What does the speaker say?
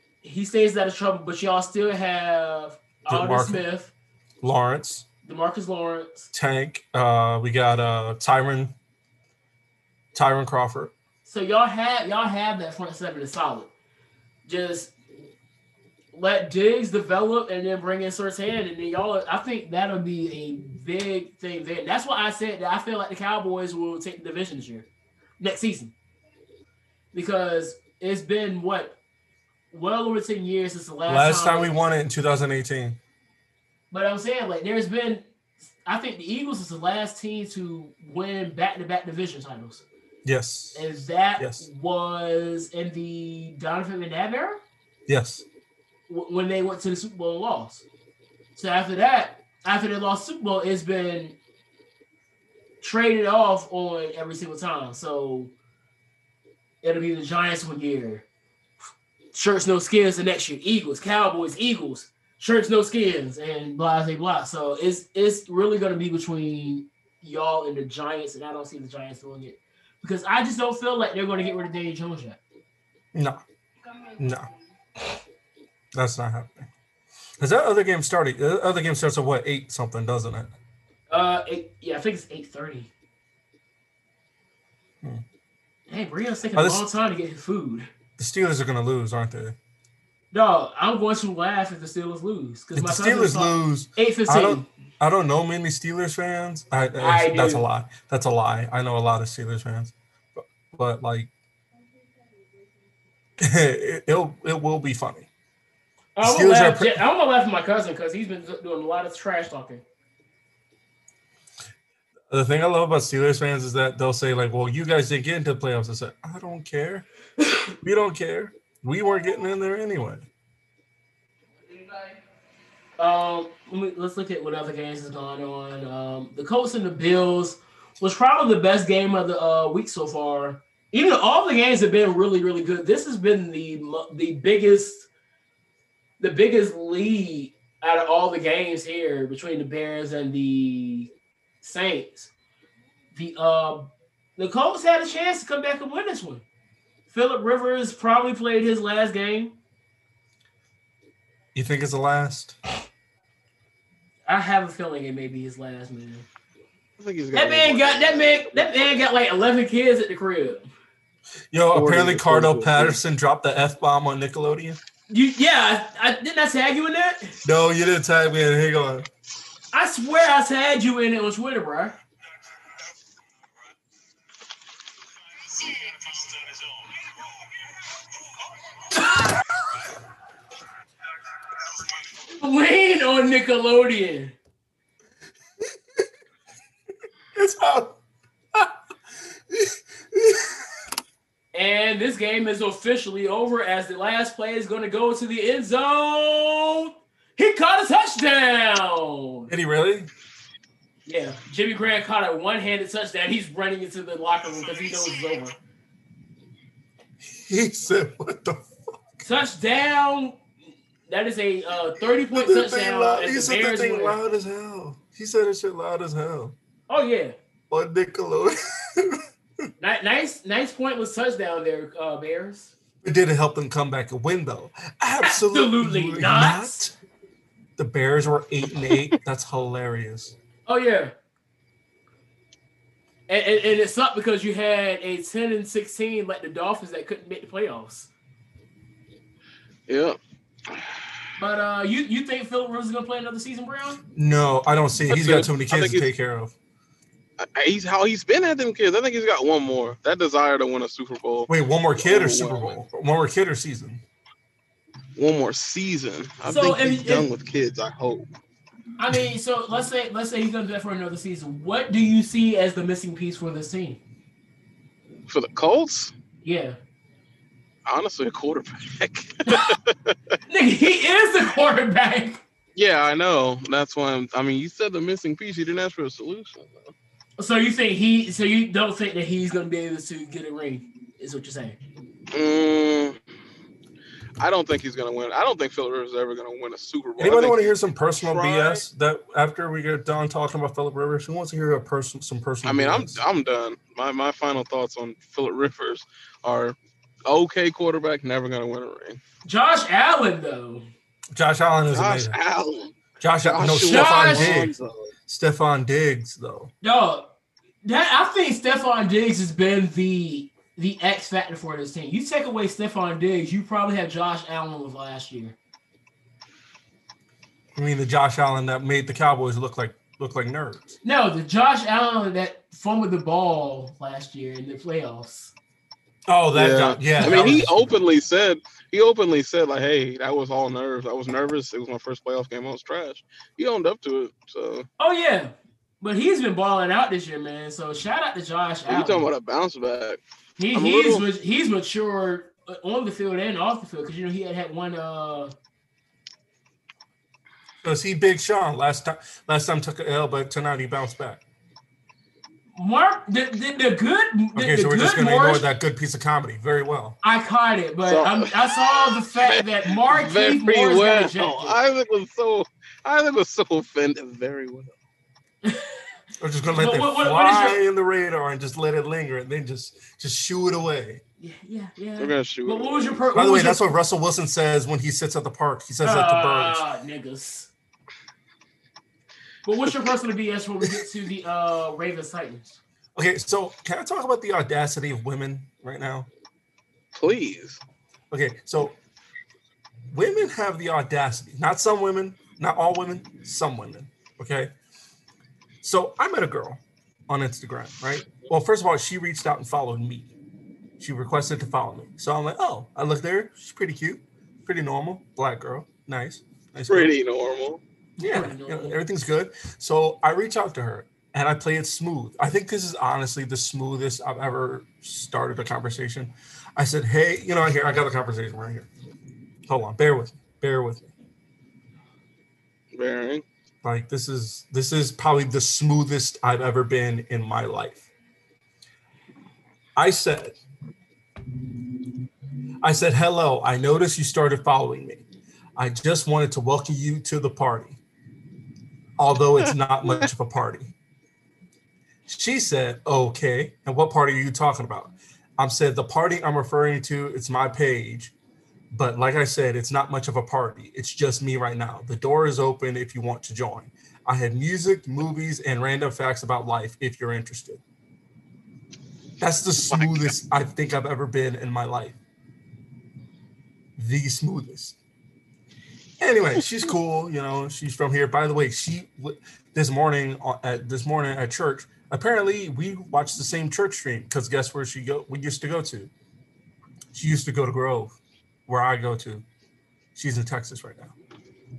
he stays out of trouble. But y'all still have Aldon Smith, Lawrence, Demarcus Lawrence. Tank. Uh, we got uh Tyrone. Tyrone Crawford. So y'all have y'all have that front seven is solid. Just let Diggs develop and then bring in Surtain, and then y'all. I think that'll be a big thing there. That's why I said that I feel like the Cowboys will take the division this year, next season, because it's been what well over ten years since the last, Last time we won it in 2018. But I'm saying like there's been, I think the Eagles is the last team to win back-to-back division titles. Yes. And that Yes. was in the Donovan McNabb era Yes. w- when they went to the Super Bowl and lost. So after that, after they lost Super Bowl, it's been traded off on every single time. So it'll be the Giants one year, shirts no skins the next year. Eagles, Cowboys, Eagles, shirts no skins, and blah blah blah. So it's it's really gonna be between y'all and the Giants, and I don't see the Giants doing it because I just don't feel like they're gonna get rid of Daniel Jones yet. No. No. That's not happening. Because that other game started. The other game starts at what eight something, doesn't it? Uh, eight, yeah, I think it's eight thirty. Hmm. Hey, Breon's taking Oh, a long time to get his food. The Steelers are going to lose, aren't they? No, I'm going to laugh if the Steelers lose because the my cousin Steelers lose, eight I fifteen. don't. I don't know many Steelers fans. I, I that's do. a lie. That's a lie. I know a lot of Steelers fans, but, but like, it, it'll it will be funny. I'm gonna laugh. pre- I'm gonna laugh at my cousin because he's been doing a lot of trash talking. The thing I love about Steelers fans is that they'll say like, "Well, you guys didn't get into the playoffs." I said, "I don't care. we don't care. We weren't getting in there anyway." Um, let let's look at what other games is going on. Um, the Colts and the Bills was probably the best game of the uh, week so far. Even all the games have been really, really good. This has been the the biggest, the biggest lead out of all the games here between the Bears and the Saints. The uh, the Colts had a chance to come back and win this one. Philip Rivers probably played his last game. You think it's the last? I have a feeling it may be his last man. I think he's That man got that man that man got like eleven kids at the crib. Yo, Forty apparently is Cordarrelle forty. Patterson dropped the f bomb on Nickelodeon. You yeah, I, I didn't I tag you in that? No, you didn't tag me. in. Hang on. I swear I tagged you in it on Twitter, bro. Lean on Nickelodeon. It's how. And this game is officially over as the last play is going to go to the end zone. He caught a touchdown. Did he really? Yeah, Jimmy Graham caught a one-handed touchdown. He's running into the locker room because he knows it's over. He said, "What the fuck?" Touchdown. That is a uh, 30-point That touchdown. loud- He the said that Bears thing win. loud as hell. He said that shit loud as hell. Oh yeah, On Nickelodeon. Nice, nice pointless touchdown there, uh, Bears. It didn't help them come back and win though. Absolutely, Absolutely not. The Bears were eight and eight. That's hilarious. Oh yeah. And, and, and it sucked because you had a 10 and 16 like the Dolphins that couldn't make the playoffs. Yeah. But uh you you think Philip Rivers is gonna play another season, Brown? No, I don't see. it. I He's think- got too many kids to take care of. He's how he's been at them kids. I think he's got one more. That desire to win a Super Bowl, Wait, one more kid or Super. Bowl? One more kid or season? one more season. I So, think and- he's done and- with kids. I hope. I mean, so let's say let's say he's gonna do that for another season. What do you see as the missing piece for this team? For the Colts, Yeah. Honestly, a quarterback. Nigga, he is the quarterback. yeah, I know. That's why I'm. I mean, you said the missing piece. You didn't ask for a solution. though. So you think he so you don't think that he's gonna be able to get a ring, is what you're saying. Mm, I don't think he's gonna win. I don't think Philip Rivers is ever gonna win a Super Bowl. Anybody want to hear some personal try- BS? That after we get done talking about Philip Rivers, who wants to hear a person some personal? I mean, I'm I'm done. My my final thoughts on Philip Rivers are okay quarterback, never gonna win a ring. Josh Allen though. Josh Allen is Josh amazing. Allen, Josh, Allen, no, Joshua Stephon Diggs. Alonso. Stephon Diggs, though. No, that I think Stephon Diggs has been the the X factor for this team. You take away Stephon Diggs, you probably have Josh Allen was last year. I mean, the Josh Allen that made the Cowboys look like look like nerds. No, the Josh Allen that fumbled the ball last year in the playoffs. Oh, that Yeah. Josh- yeah. I that mean, he openly said he openly said like, "Hey, that was all nerves. I was nervous. It was my first playoff game. I was trash." He owned up to it. So Oh yeah. But he's been balling out this year, man. So shout out to Josh you talking about a bounce back? he, he's little- he's matured uh, on the field and off the field because you know he had had one uh Was he Big Sean last time? Last time took a L, but tonight he bounced back. Mark the the, the good the, Okay, the so we're just gonna ignore that good piece of comedy. Very well. I caught it, but So- I'm, I saw the fact that Mark very Keith Morris well. got ejected. Isaac was so Isaac was so offended. Very well. We're just gonna let What- that what- what fly your- in the radar and just let it linger, and then just just shoo it away. yeah, yeah, yeah. We're gonna shoot. But it. what was your per- By the way, your- that's what Russell Wilson says when he sits at the park. He says that to birds. Ah, niggas. But what's your personal BS when we get to the uh Ravens Titans? Okay, so can I talk about the audacity of women right now? Please. Okay, so women have the audacity, not some women, not all women, some women. Okay. So I met a girl on Instagram, right? Well, first of all, she reached out and followed me. She requested to follow me. So I'm like, oh, I looked there. She's pretty cute, pretty normal, black girl, nice, nice. girl. Pretty normal. Yeah, you know, everything's good. So I reach out to her and I play it smooth. I think this is honestly the smoothest I've ever started a conversation. I said, "Hey, you know, here I got a conversation right here. Hold on, bear with me, bear with me. Bearing. Like this is this is probably the smoothest I've ever been in my life." I said, "I said hello. I noticed you started following me. I just wanted to welcome you to the party." Although it's not much of a party. She said, okay. And what party are you talking about? I'm said the party I'm referring to, it's my page. But like I said, it's not much of a party. It's just me right now. The door is open if you want to join. I had music, movies, and random facts about life if you're interested. That's the smoothest I think I've ever been in my life. The smoothest anyway, she's cool. You know, she's from here. By the way, she this morning uh, at this morning at church. Apparently, we watched the same church stream because guess where she go? We used to go to. She used to go to Grove, where I go to. She's in Texas right now.